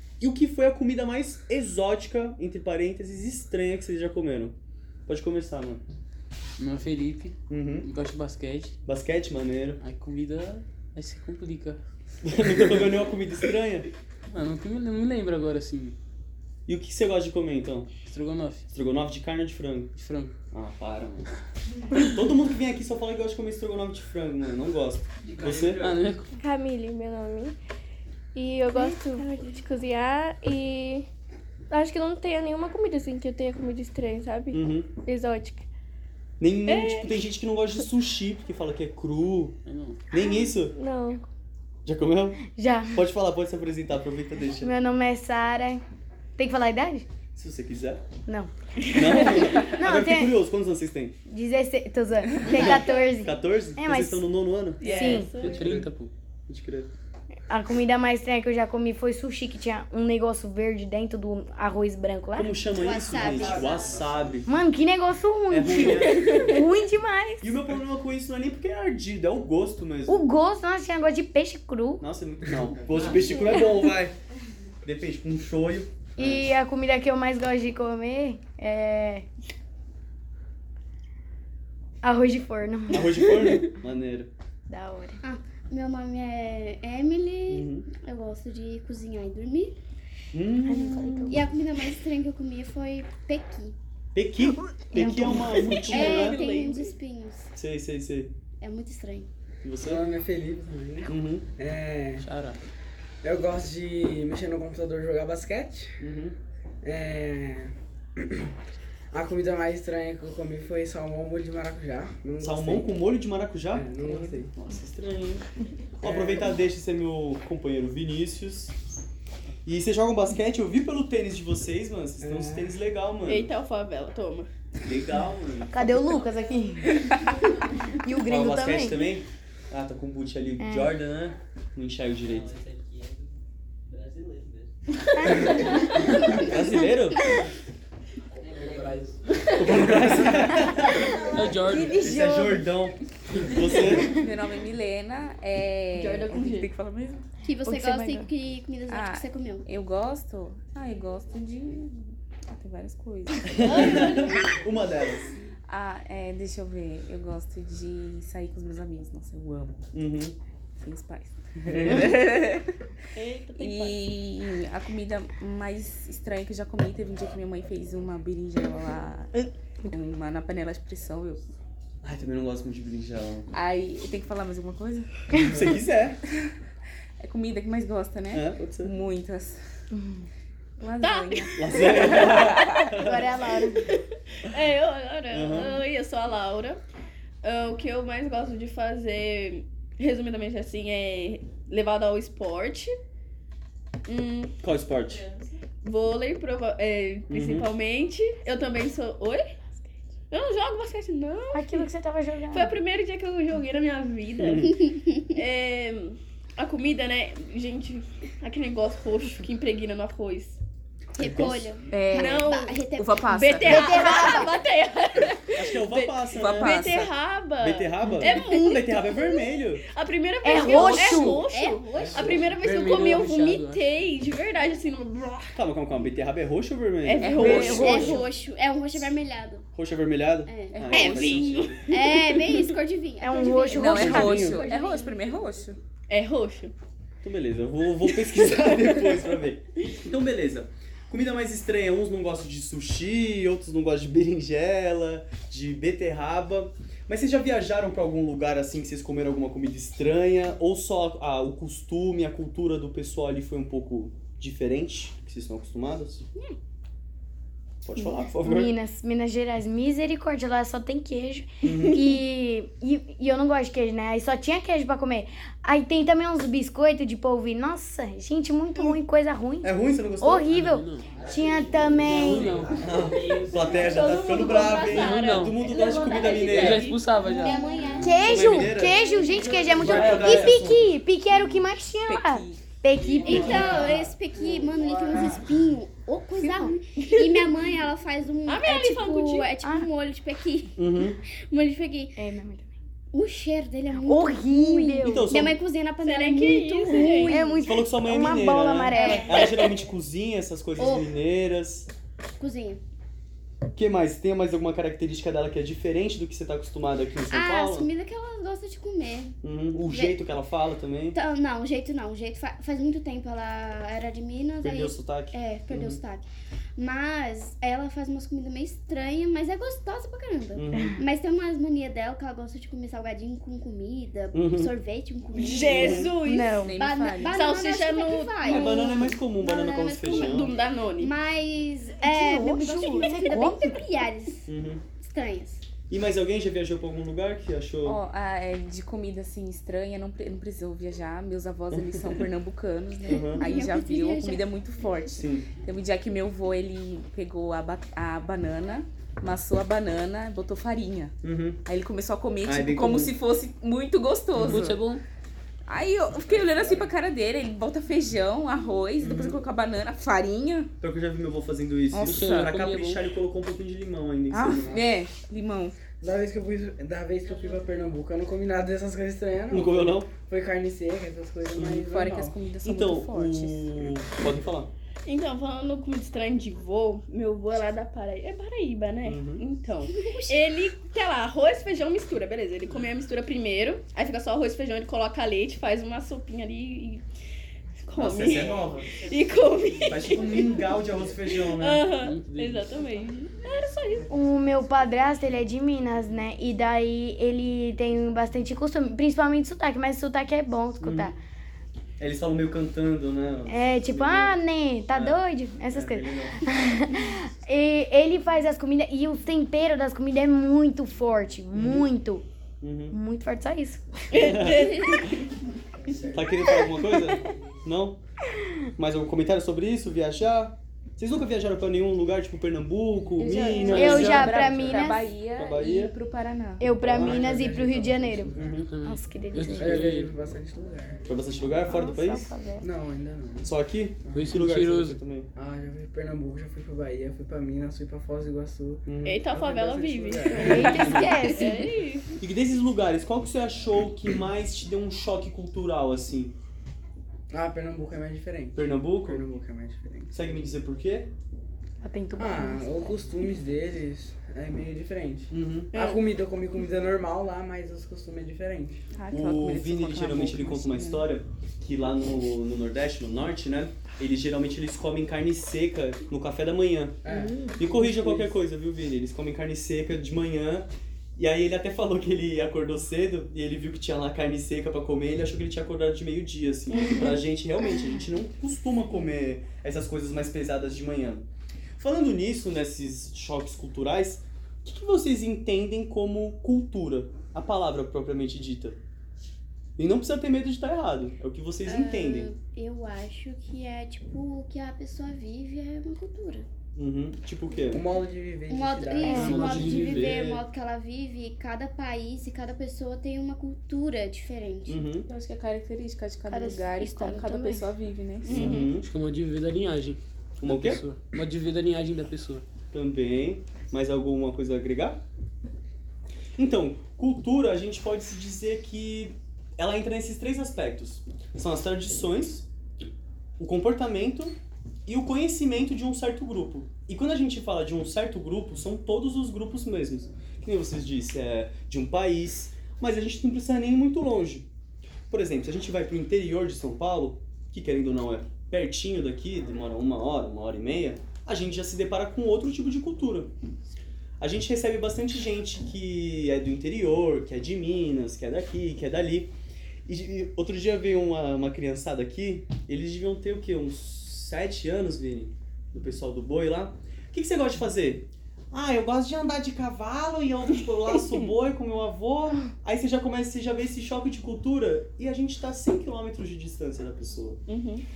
e o que foi a comida mais exótica, entre parênteses, estranha que vocês já comeram. Pode começar, mano. Meu nome é Felipe, Uhum. gosto de basquete. Basquete, maneiro. Aí comida. Aí se complica. Nunca comeu nenhuma comida estranha. Mano, não me, não me lembro agora assim. E o que você gosta de comer, então? Estrogonofe, Estrogonofe de carne ou de frango? de frango. Ah, para, mano. Todo mundo que vem aqui só fala que gosta de comer estrogonofe de frango, mano. Não gosto. Você? Ah, não é. Camille, meu nome. E eu gosto de cozinhar e acho que não tenha nenhuma comida assim que eu tenha comida estranha, sabe? Uhum. Exótica. Nem, É. tipo, tem gente que não gosta de sushi, porque fala que é cru. Aí não. Nem isso. Não. Já comeu? Já. Pode falar, pode se apresentar, aproveita e deixa. Meu nome é Sara. Tem que falar a idade? Se você quiser. Não. Não? Não, Agora eu fiquei tem- curioso, quantos anos vocês têm? 16. Tô zoando. Tem 14. 14? É, mas- Vocês estão no nono ano? Sim. É 30, pô. Pode crer. A comida mais estranha que eu já comi foi sushi, que tinha um negócio verde dentro do arroz branco lá. Como chama isso, gente? Wasabi. Mano, que negócio É ruim. ruim, né? ruim demais. E o meu problema com isso não é nem porque é ardido, é o gosto mesmo. O gosto, nossa, tinha gosto de peixe cru. Nossa, é muito. Não, gosto de peixe cru é bom, vai. Depende, com um shoyu. E a comida que eu mais gosto de comer é. Arroz de forno. Arroz de forno? Maneiro. Da hora. Ah, Meu nome é Emily, Uhum. eu gosto de cozinhar e dormir. Hum, Uhum. E a comida mais estranha que eu comi foi pequi. Pequi. Pequi é uma frutinha, É, né? tem uns espinhos. Sei, sei, sei. É muito estranho. E você? Meu nome é Felipe também. Uhum. É, Xará. eu gosto de mexer no computador e jogar basquete. Uhum. É, a comida mais estranha que eu comi foi salmão molho de maracujá. Não Salmão gostei. com molho de maracujá? É, não gostei. Nossa, estranho, hein? Vou aproveitar deixa ser meu companheiro Vinícius. E vocês jogam basquete? Eu vi pelo tênis de vocês, mano. Vocês estão uns tênis legal, mano. Eita, o favela, toma. É. Legal, mano. Cadê o Lucas aqui? E o Ah, gringo o basquete também? também. Ah, tá com o boot ali, É. o Jordan, né? Não enxergo direito. Brasileiro? É Jordan. Esse é Jordão. Você? Meu nome é Milena. É... Jordan com G. Tem que falar mesmo? Que você que você gosta mais e gosta? que comidas Ah. que você comeu. Eu gosto. Ah, eu gosto de. Ah, tem várias coisas. Uma delas. Ah, é, deixa eu ver. Eu gosto de sair com os meus amigos. Nossa, eu amo. Uhum. Sem os pais. Eita, tem pai. E a comida mais estranha que eu já comi teve um dia que minha mãe fez uma berinjela lá. Uma na panela de pressão. Eu... Ai, também não gosto muito de berinjela. Aí, eu tenho que falar mais alguma coisa? Se você quiser. É comida que mais gosta, né? É, pode ser. Tá. Muitas. Lasanha. Lasanha. Agora é a Laura. É, eu agora. Aham. Oi, eu sou a Laura. Ah, o que eu mais gosto de fazer, resumidamente assim, é levado ao esporte. Hum, Qual esporte? vôlei, prova- é, principalmente. Eu também sou. Oi? Eu não jogo basquete, não. Aquilo que você tava jogando. Foi o primeiro dia que eu joguei na minha vida. É, a comida, né? Gente, aquele negócio roxo que impregna no arroz. Repolho. É, Não, Ba- rete- uva passa. beterraba. Beterraba. Acho que é uva passa, uva né? passa. Beterraba. Beterraba? É muito. Beterraba é vermelho. A primeira vez É que eu- roxo. é roxo. É roxo? A primeira vez que eu Vermelho comi, eu recheado, vomitei. De verdade, assim. No... Calma, calma, calma. Beterraba é roxo ou vermelho? É, roxo. roxo. É roxo. É um roxo avermelhado. Roxo avermelhado? É. Ah, É faz vinho. sentido. É, bem isso, cor de vinho. É cor um de roxo Não, é roxo. roxo. É roxo, pra mim é roxo. É roxo. Então, beleza. Eu vou, vou pesquisar depois pra ver. Então, beleza. Comida mais estranha. Uns não gostam de sushi, outros não gostam de berinjela, de beterraba. Mas vocês já viajaram pra algum lugar assim que vocês comeram alguma comida estranha? Ou só ah, o costume, a cultura do pessoal ali foi um pouco diferente do que vocês estão acostumados? Pode falar, por favor. Minas, Minas Gerais, misericórdia, lá só tem queijo. Uhum. E, e, e eu não gosto de queijo, né? Aí só tinha queijo pra comer. Aí tem também uns biscoitos de polvilho. Nossa, gente, muito ruim, coisa ruim. É ruim, você não gostou? Não, Horrível. não. Tinha também. Não, não. A plateia já tá Todo ficando mundo brava, gosta, hein? Sara. Todo mundo gosta de comida Eu já mineira. expulsava já. Até amanhã. Queijo, Não é mineira? queijo, gente, queijo é muito Vai jogar E esse assunto. piqui, piqui era o que mais tinha lá. Pequi. Pequi, piqui. Então, esse pequi, mano, ele tem uns espinhos. Ô, coisa ruim. E minha mãe, ela faz um. Ah, minha é, mãe fala tipo, contigo. é tipo Ah. um molho de pequi. Uhum. Molho de pequi. É, minha mãe também. O cheiro dele é muito. Horrível. Então, sua... Minha mãe cozinha na panela, Será é que é muito isso, ruim. É você muito falou que sua mãe é uma mineira, bola né? amarela. Ela geralmente cozinha essas coisas Ô. mineiras. Cozinha. O que mais? Tem mais alguma característica dela que é diferente do que você tá acostumado aqui em São Ah, as Paulo? comidas que ela gosta de comer. Uhum. O Ve- jeito que ela fala também. Então, não, o jeito não. O jeito fa- faz muito tempo. Ela era de Minas, Perdeu o aí. sotaque. É, perdeu Uhum. o sotaque. Mas ela faz umas comidas meio estranhas, mas é gostosa pra caramba. Uhum. Mas tem umas manias dela que ela gosta de comer salgadinho com comida, Uhum. sorvete com comida. Jesus! Não. Nem me Bana- fale. banana Salsicha acho até que no- vai. Ah, banana é mais comum, banana, Banana com é arroz e mais comum. feijão. Do Danone. Mas Que é, eu nojo, gosto de você comidas ainda bem come? peculiares, Uhum. estranhas. E mais alguém já viajou pra algum lugar que achou? Ó, ah, é, de comida assim estranha, não, pre- não precisou viajar. Meus avós, eles são pernambucanos, né? Uhum. Aí Não já precisa viu, a viajar. comida é muito forte. Sim. Teve um dia que meu avô, ele pegou a, ba- a banana, amassou a banana, botou farinha. Uhum. Aí ele começou a comer, Ah, é tipo, bem como comum. se fosse muito gostoso. Putz, é bom. Aí eu fiquei olhando assim pra cara dele, ele bota feijão, arroz, depois ele colocou a banana, farinha. Pior que eu já vi meu avô fazendo isso. Nossa, pra comia caprichar, ele colocou um pouquinho de limão ainda em Ah, cima. é, limão. Da vez, que eu fui, da vez que eu fui pra Pernambuco, eu não comi nada dessas coisas estranhas, Não não. comeu, não? Foi carne seca, essas coisas, mas. Fora que normal. as comidas são Então, muito fortes. o... Podem falar. Então, falando com estranho de vô, meu vô é lá da Paraíba. É Paraíba, né? Uhum. Então, ele, sei lá, arroz, feijão, mistura, beleza. Ele come a mistura primeiro, aí fica só arroz, feijão, ele coloca leite, faz uma sopinha ali e come. Nossa, essa é nova. E come. Faz tipo um mingau de arroz e feijão, né? Aham, Muito bem. exatamente. O meu padrasto, ele é de Minas, né? E daí ele tem bastante costume, principalmente sotaque, mas sotaque é bom escutar. Eles falam meio cantando, né? É tipo, ah, né, tá É. doido? Essas É, coisas. bem legal. E ele faz as comidas e o tempero das comidas é muito forte. Muito. Uhum. Muito forte, só isso. Tá querendo falar alguma coisa? Não? Mais algum comentário sobre isso? Viajar? Vocês nunca viajaram pra nenhum lugar, tipo Pernambuco, Minas? eu já pra mim Minas- Pra Bahia, Pra Bahia. e pro Paraná. Eu pra Ah, Minas e pro Rio então. de Janeiro. Uhum. Nossa, que delícia. Eu já viajei pra bastante lugar. Pra bastante lugar, fora do país? Não, ainda não. Só aqui? Foi Que lugar você mentiroso. viajou também? Ah, já fui pra Pernambuco, já fui pra Bahia, fui pra Minas, fui pra Foz do Iguaçu. Uhum. Eita, tá a Já fui favela bastante vive. lugar. Eita, esquece. É isso. E desses lugares, qual que você achou que mais te deu um choque cultural, assim? Ah, Pernambuco é mais diferente. Pernambuco? Pernambuco é mais diferente. Consegue me dizer por quê? Ah, os costumes deles é meio diferente. Uhum. É. A comida, eu comi comida normal lá, mas os costumes é diferente. Ah, aquela comida O que você Vini, coloca ele, na geralmente, boca, ele conta uma assim, história que lá no, no Nordeste, no Norte, né? Eles, geralmente, eles comem carne seca no café da manhã. É. Me corrija qualquer coisa, viu, Vini? Eles comem carne seca de manhã. E aí ele até falou que ele acordou cedo e ele viu que tinha lá carne seca pra comer, ele achou que ele tinha acordado de meio-dia, assim. Pra gente, realmente, a gente não costuma comer essas coisas mais pesadas de manhã. Falando nisso, nesses choques culturais, o que, que vocês entendem como cultura? A palavra propriamente dita. E não precisa ter medo de estar errado, é o que vocês entendem. Eu acho que é tipo o que a pessoa vive é uma cultura. Uhum. Tipo o quê? O modo de viver O de modo, cidade. isso, né? modo o modo de de viver, viver. o modo que ela vive, e cada país e cada pessoa tem uma cultura diferente. Uhum. Eu acho que é característica de cada, Cada lugar e como estado cada também. pessoa vive, né? Uhum. Acho que é modo de viver da linhagem. Uma o da quê? pessoa. Modo de viver da linhagem da pessoa. Também. Mais alguma coisa a agregar? Então, cultura, a gente pode se dizer que ela entra nesses três aspectos. São as tradições, o comportamento e o conhecimento de um certo grupo. E quando a gente fala de um certo grupo, são todos os grupos mesmos. Que nem vocês disse, é de um país, mas a gente não precisa nem ir muito longe. Por exemplo, se a gente vai para o interior de São Paulo, que querendo ou não é pertinho daqui, demora uma hora, uma hora e meia, a gente já se depara com outro tipo de cultura. A gente recebe bastante gente que é do interior, que é de Minas, que é daqui, que é dali. E, e outro dia veio uma, uma criançada aqui, eles deviam ter o quê? Uns sete anos, Vini? Do pessoal do boi lá. que, que você gosta de fazer? Ah, eu gosto de andar de cavalo e eu, tipo, eu laço o boi com meu avô. Aí você já começa, você já vê esse choque de cultura e a gente tá 100 km de distância da pessoa. Uhum.